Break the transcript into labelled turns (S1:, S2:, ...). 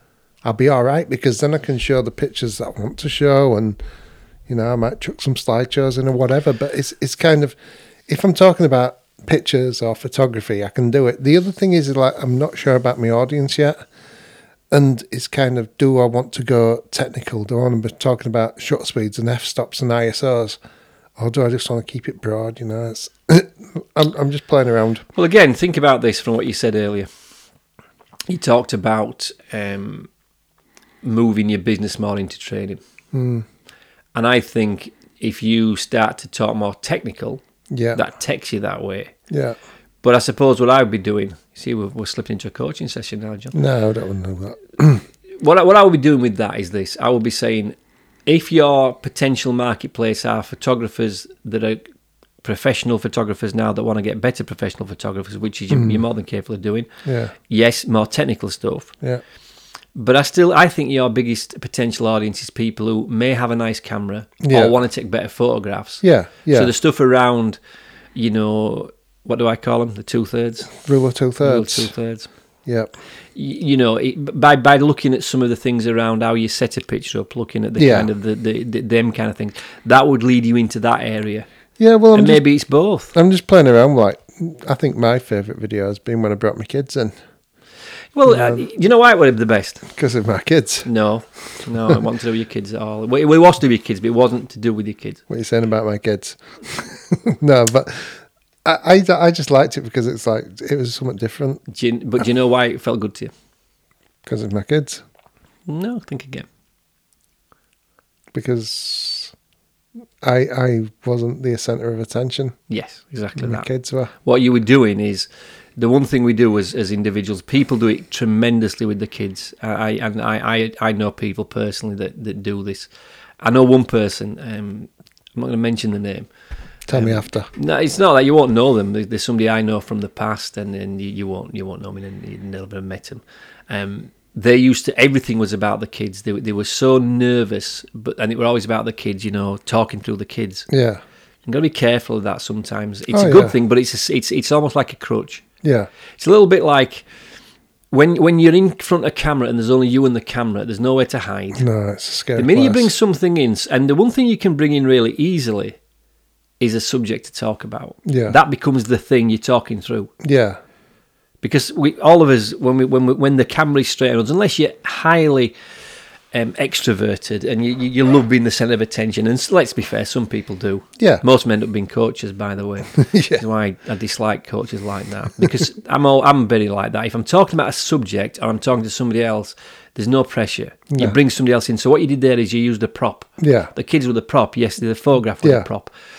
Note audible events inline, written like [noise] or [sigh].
S1: I'll be all right because then I can show the pictures that I want to show, and you know I might chuck some slideshows in or whatever. But it's it's kind of if I'm talking about pictures or photography, I can do it. The other thing is like I'm not sure about my audience yet, and it's kind of do I want to go technical? Do I want to be talking about shutter speeds and f stops and ISOs? Or do I just want to keep it broad? You know, it's [laughs] I'm, I'm just playing around.
S2: Well, again, think about this from what you said earlier. You talked about um, moving your business more into training, and I think if you start to talk more technical,
S1: Yeah.
S2: that takes you that way.
S1: Yeah.
S2: But I suppose what I would be doing, see, we're, we're slipping into a coaching session now, John.
S1: No, I don't want to know that.
S2: What I, what I would be doing with that is this I would be saying, if your potential marketplace are photographers that are professional photographers now that want to get better professional photographers, which is you- you're more than capable of doing.
S1: Yeah.
S2: Yes, more technical stuff,
S1: Yeah.
S2: but I still I think your biggest potential audience is people who may have a nice camera
S1: Yeah.
S2: or want to take better photographs.
S1: Yeah. Yeah.
S2: So the stuff around, you know, what do I call them? The two thirds,
S1: Rule of two
S2: two
S1: thirds.
S2: thirds.
S1: Yeah.
S2: You know, it, by by looking at some of the things around how you set a picture up, looking at the
S1: Yeah.
S2: kind of the, the, the them kind of things, that would lead you into that area,
S1: Yeah. Well, I'm
S2: and
S1: just,
S2: maybe it's both.
S1: I'm just playing around. Like, I think my favourite video has been when I brought my kids in
S2: Well, uh, you know why it would have been the best?
S1: because of my kids.
S2: No, no, it wasn't to do with your kids at all. Well, It was to do with your kids, but it wasn't to do with your kids.
S1: What are you saying about my kids? [laughs] no, but I, I, I just liked it because it's like it was somewhat different
S2: Do you, but do you know why it felt good to you?
S1: because of my kids.
S2: No, think again.
S1: Because I I wasn't the centre of attention.
S2: Yes, exactly
S1: My
S2: that.
S1: kids were.
S2: What you were doing is the one thing we do as, as individuals. People do it tremendously with the kids. I I- and I, I, I know people personally that, that do this. I know one person. Um, I'm not going to mention the name.
S1: Tell me after.
S2: No, it's not that you won't know them. There- There's somebody I know from the past, and, and you, you won't you won't know him, and you never met him. Um, they used to everything was about the kids. They were- they were so nervous, but and it were always about the kids. You know, talking through the kids.
S1: Yeah.
S2: You got to be careful of that sometimes. It's
S1: Oh,
S2: a good
S1: yeah.
S2: thing, but it's a s it's it's almost like a crutch.
S1: Yeah.
S2: It's a little bit like when when you're in front of camera and there's only you and the camera. There's nowhere to hide.
S1: No, it's a scary.
S2: The minute you
S1: place.
S2: bring something in, and the one thing you can bring in really easily is a subject to talk about.
S1: Yeah.
S2: that becomes the thing you're talking through
S1: Yeah.
S2: because we all of us when we when we, when the camera is straight on us, unless you're highly um, extroverted and you, you you love being the centre of attention, and s- let's be fair, some people do.
S1: Yeah.
S2: most men end up being coaches, by
S1: [laughs]
S2: the way. That's why I dislike coaches like that because [laughs] I'm all, I'm very like that. If I'm talking about a subject or I'm talking to somebody else, there's no pressure. You bring somebody else in. So what you did there is you used a prop.
S1: Yeah.
S2: The kids were the prop yesterday. The photograph was
S1: Mm, Yeah.
S2: the prop.